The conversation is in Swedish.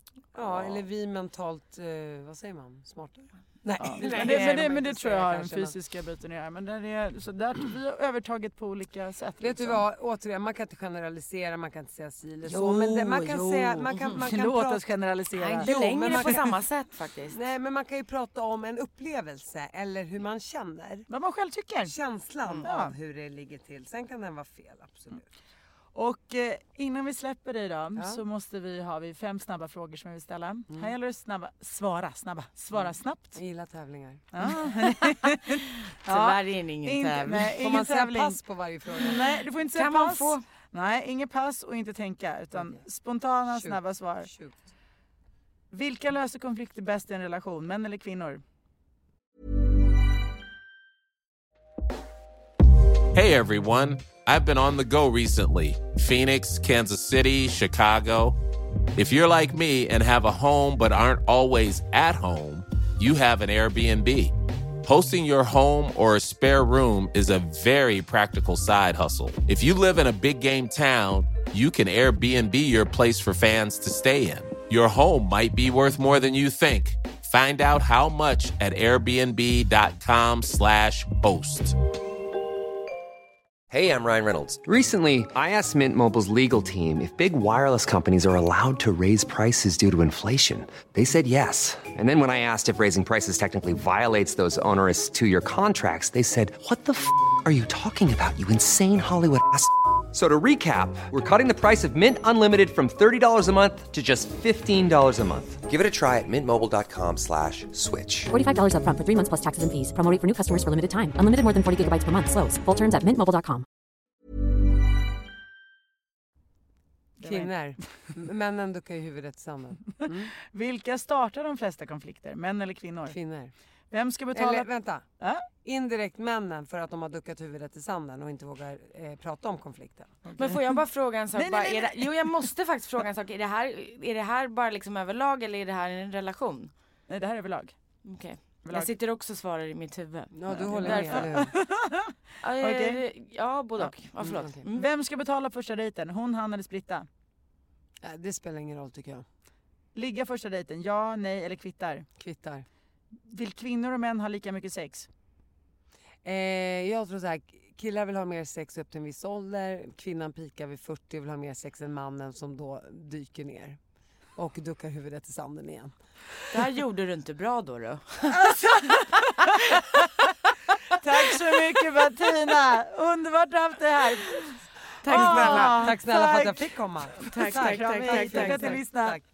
Ja, eller vi mentalt, eh, vad säger man, smartare? Nej, Ja. men, nej, det, men, det, kan man men det inte tror jag säga har den kanske, men- fysiska biten att göra. Men där är, så där, vi har övertaget på olika sätt. Vet du liksom. vad, återigen, man kan inte generalisera, man kan inte säga si eller så. Men det, man kan jo. säga, man kan, man kan Låt oss prata, generalisera. Nej, inte Jo, men längre man på kan- samma sätt faktiskt. nej men man kan ju prata om en upplevelse eller hur man känner. Vad man själv tycker. Känslan Ja. Mm. av hur det ligger till. Sen kan den vara fel, absolut. Och eh, innan vi släpper dig då så måste vi ha vi fem snabba frågor som jag vill ställa. Mm. Här gäller det snabba, svara snabba, svara snabbt. Jag gillar tävlingar. Tyvärr är det ingen Inte- tävling. nej, Får ingen man säga tävling. pass på varje fråga? Nej, du får inte säga Kan man pass. få- Nej, inget pass och inte tänka utan spontana Shoot. snabba svar. Shoot. Vilka löser konflikter bäst i en relation, män eller kvinnor? Hey everyone, I've been on the go recently Phoenix, Kansas City, Chicago. If you're like me and have a home but aren't always at home, you have an Airbnb. Hosting your home or a spare room is a very practical side hustle. If you live in a big game town, you can Airbnb your place for fans to stay in. Your home might be worth more than you think. Find out how much at airbnb.com slash host. Hey, I'm Ryan Reynolds. Recently, I asked Mint Mobile's legal team if big wireless companies are allowed to raise prices due to inflation. They said yes. And then when I asked if raising prices technically violates those onerous two year contracts, they said, What the f are you talking about, you insane Hollywood ass? f- a-" So to recap, we're cutting the price of Mint Unlimited from $30 a month to just $15 a month. Give it a try at mintmobile.com slash switch. $45 upfront for three months plus taxes and fees. Promo rate for new customers for limited time. Unlimited more than 40 gigabytes per month. Slows. Full terms at mintmobile.com. Kvinnor. Männen duckar ju huvudet i sanden. Vilka startar de flesta konflikter, män eller kvinnor? Kvinnor. Vem ska betala? Eller vänta. Ja? Indirekt männen för att de har duckat huvudet i sanden och inte vågar eh, prata om konflikten. Men får jag bara fråga en sak? Nej, nej, bara, nej, är det, jo jag måste faktiskt fråga en sak. Är det här, är det här bara liksom överlag eller är det här en relation? Nej, det här är överlag. Okej. Överlag. Jag sitter också och svarar i mitt huvud. Ja, du håller med, därför. eller hur? Ja, Okej. Ja, både och. Ja, förlåt. okej. Mm. Vem ska betala första dejten? Hon, han eller splitta? Nej, Äh, Det spelar ingen roll tycker jag. Ligga första dejten? Ja, nej eller kvittar? Kvittar. Vill kvinnor och män ha lika mycket sex? Eh, jag tror så här, killar vill ha mer sex upp till en viss ålder. Kvinnan pikar vid 40 vill ha mer sex än mannen som då dyker ner. Och duckar huvudet i sanden igen. Det här gjorde du inte bra då. då. Tack så mycket Martina! Underbart att ha haft dig här. Tack Ah, snälla, tack snälla för att jag tack. fick komma. tack, tack, tack, tack, tack. Tack, tack, tack. lyssnade. tack.